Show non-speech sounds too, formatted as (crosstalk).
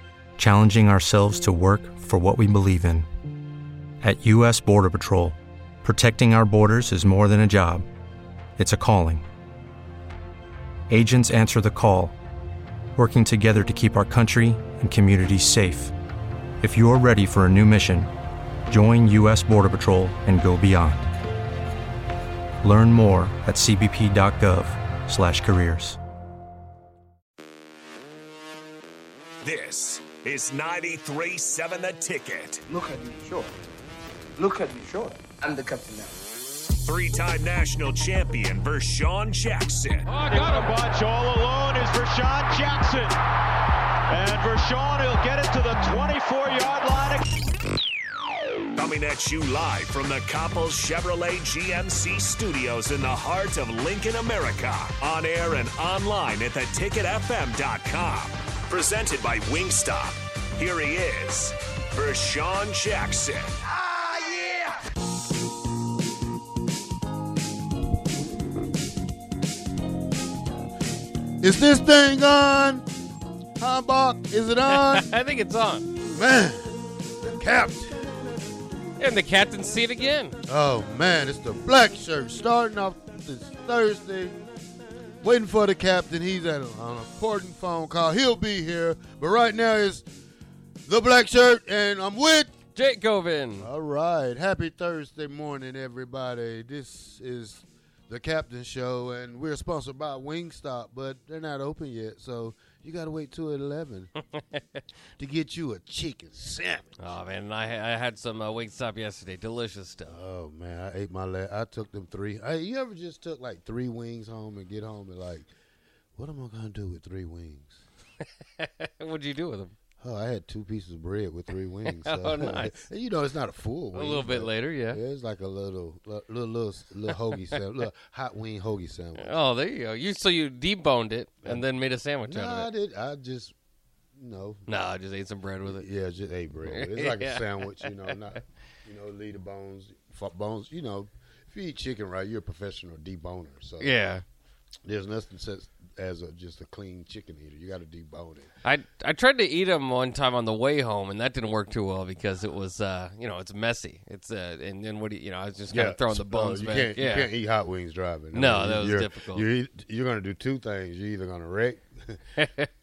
challenging ourselves to work for what we believe in. At U.S. Border Patrol, protecting our borders is more than a job, it's a calling. Agents answer the call, working together to keep our country and communities safe. If you're ready for a new mission, join U.S. Border Patrol and go beyond. Learn more at cbp.gov/careers. This is 93.7 The Ticket. Look at me, sure. Look at me, sure. I'm the captain now. Three time national champion Vershawn Jackson. I got a bunch all alone is Rashawn Jackson. And Rashawn, he'll get it to the 24 yard line. Coming at you live from the Coppels Chevrolet GMC studios in the heart of Lincoln, America. On air and online at theticketfm.com. Presented by Wingstop. Here he is, Vershawn Jackson. Is this thing on? Hambach, is it on? I think it's on. man, the captain. And the captain's seat again. Oh man, it's the black shirt starting off this Thursday. Waiting for the captain. He's at a- on an important phone call. He'll be here, but right now it's the black shirt, and I'm with. Jake Govin. All right, happy Thursday morning, everybody. This is the Captain Show, and we're sponsored by Wingstop, but they're not open yet, so you gotta wait till (laughs) eleven to get you a chicken sandwich. Oh man, I, ha- I had some uh, Wingstop yesterday. Delicious (laughs) stuff. Oh man, I ate my last. I took them three. Hey, you ever just took like three wings home and get home and like, what am I gonna do with three wings? What'd you do with them? Oh, I had two pieces of bread with three (laughs) wings. Oh, nice. And you know, it's not a full A wing. little bit but- later, yeah. Yeah, it's like a little, little, little, little, little (laughs) hoagie sandwich, little hot wing hoagie sandwich. Oh, there you go. You so you deboned it and then made a sandwich No, out I of it. did. I just, no. No, I just ate some bread with it. Yeah, just ate (laughs) bread. It's like Yeah. a sandwich, you know. Not, you know, leave the bones, f- bones. You know, if you eat chicken right, you're a professional deboner. So Yeah. There's nothing such as a, just a clean chicken eater. You got to debone it. I I tried to eat them one time on the way home, and that didn't work too well because it was uh you know it's messy. It's uh and then what do you, you know I was just kind of throwing the bones you back. Can't, yeah. You can't eat hot wings driving. No, that was you're, difficult. You're, eat- you're going to do two things. You're either going to (laughs) wreck